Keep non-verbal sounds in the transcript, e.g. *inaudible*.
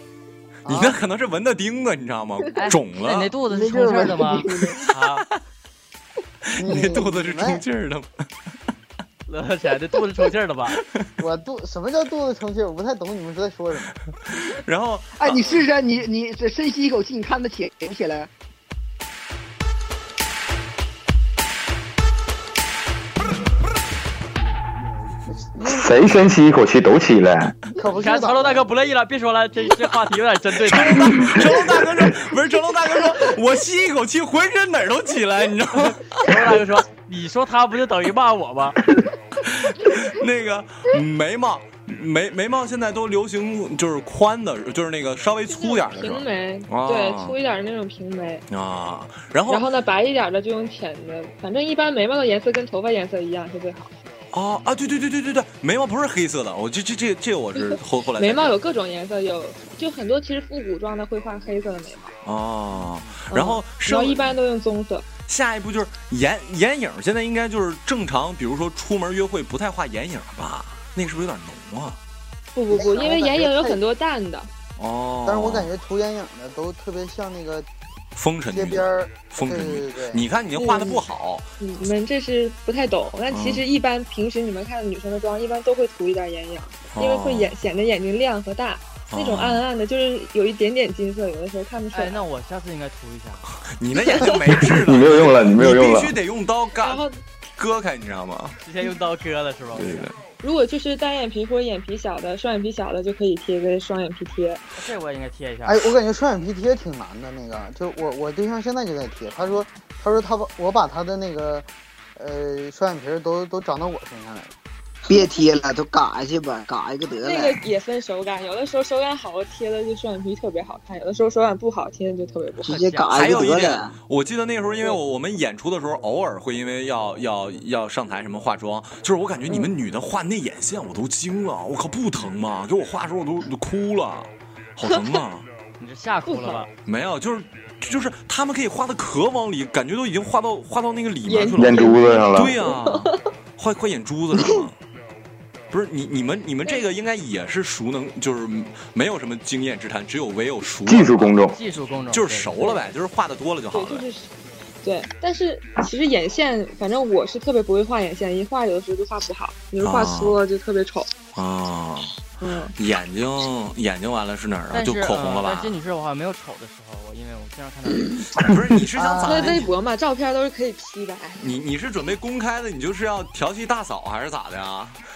你那可能是纹的钉子，你知道吗？ *laughs* 肿哎了你那，肚子是充气儿的 *laughs* 吗？啊， *laughs* 你 *laughs* 那肚子是充气儿的吗？乐乐起来，这肚子充气儿的 *laughs* 吧？我肚什么叫肚子充气？我不太懂你们在说什么。然后 *laughs* 哎，你试试，你你这深吸一口气，你看它挺不起来。谁深吸一口气抖起来？可不是。看长龙大哥不乐意了，别说了，这这话题有点针对 *laughs* 他。成龙大哥说，不是成龙大哥说，我吸一口气，浑身哪儿都起来，你知道吗？成龙大哥说，你说他不就等于骂我 *laughs* 吗？ *laughs* 那个眉毛。眉眉毛现在都流行就是宽的，就是那个稍微粗点儿的是平吧？眉，哦对，粗一点的那种平眉。啊，然后然后呢，白一点的就用浅的，反正一般眉毛的颜色跟头发颜色一样是最好。哦啊，对对对对对对，眉毛不是黑色的，我这这这这 *laughs* 我是后后来才眉毛有各种颜色，有就很多其实复古装的会画黑色的眉毛，哦，然后嗯然后剩一般都用棕色。下一步就是眼眼影，现在应该就是正常，比如说出门约会不太画眼影吧？那个是不是有点浓啊？不不不，因为眼影有很多淡的，哦，但是我感觉涂眼影的都特别像那个风尘街女边，儿，风尘对女对对，你看你画的不好，嗯你们这是不太懂。哦但其实一般平时你们看女生的妆，一般都会涂一点眼影，哦因为会眼显得眼睛亮和大。那种暗暗的，就是有一点点金色，有的时候看不出来。哎，那我下次应该涂一下。你那眼睛没治 *laughs* 你没有用了，你你没有用了必须。得用刀割然后割开，你知道吗？之前用刀割了是吧？对对，如果就是单眼皮或者眼皮小的，双眼皮小的就可以贴个双眼皮贴。这我也应该贴一下。哎，我感觉双眼皮贴挺难的，那个就我我对象现在就在贴，他说他说他把我把他的那个呃双眼皮儿都都长到我身上来了，别贴了，都嘎去吧，嘎一个得那了。个也分手感，有的时候手感好贴的就双眼皮特别好看，有的时候手感不好贴的就特别不好直接看。嘎还一个有一得点了。，我记得那时候，因为我我们演出的时候，偶尔会因为要要要上台什么化妆，就是我感觉你们女的画内眼线，我都惊了，我靠，不疼吗？给我画的时候我都我都哭了，好疼啊！ *laughs* 你这吓哭了 *laughs* 吧？没有，就是就是他们可以画到壳往里，感觉都已经画到画到那个里面去了，眼珠子上了对呀、画画眼珠子上了。不是你你们你们这个应该也是熟能，就是没有什么经验之谈，只有唯有熟技术工种技术工种就是熟了呗，就是画的多了就好对，了呗。就是，对。但是其实眼线，反正我是特别不会画眼线，一画有的时候就画不好，你是画粗了就特别丑。啊，嗯，眼睛眼睛完了是哪儿啊？但就是口红了呃吧但？是女士，我好像没有丑的时候，我因为 *laughs* 我经常看到。不是，你是想咋那微的？博嘛，照片都是可以 P 的。哎，你你是准备公开的？你就是要调戏大嫂还是咋的呀？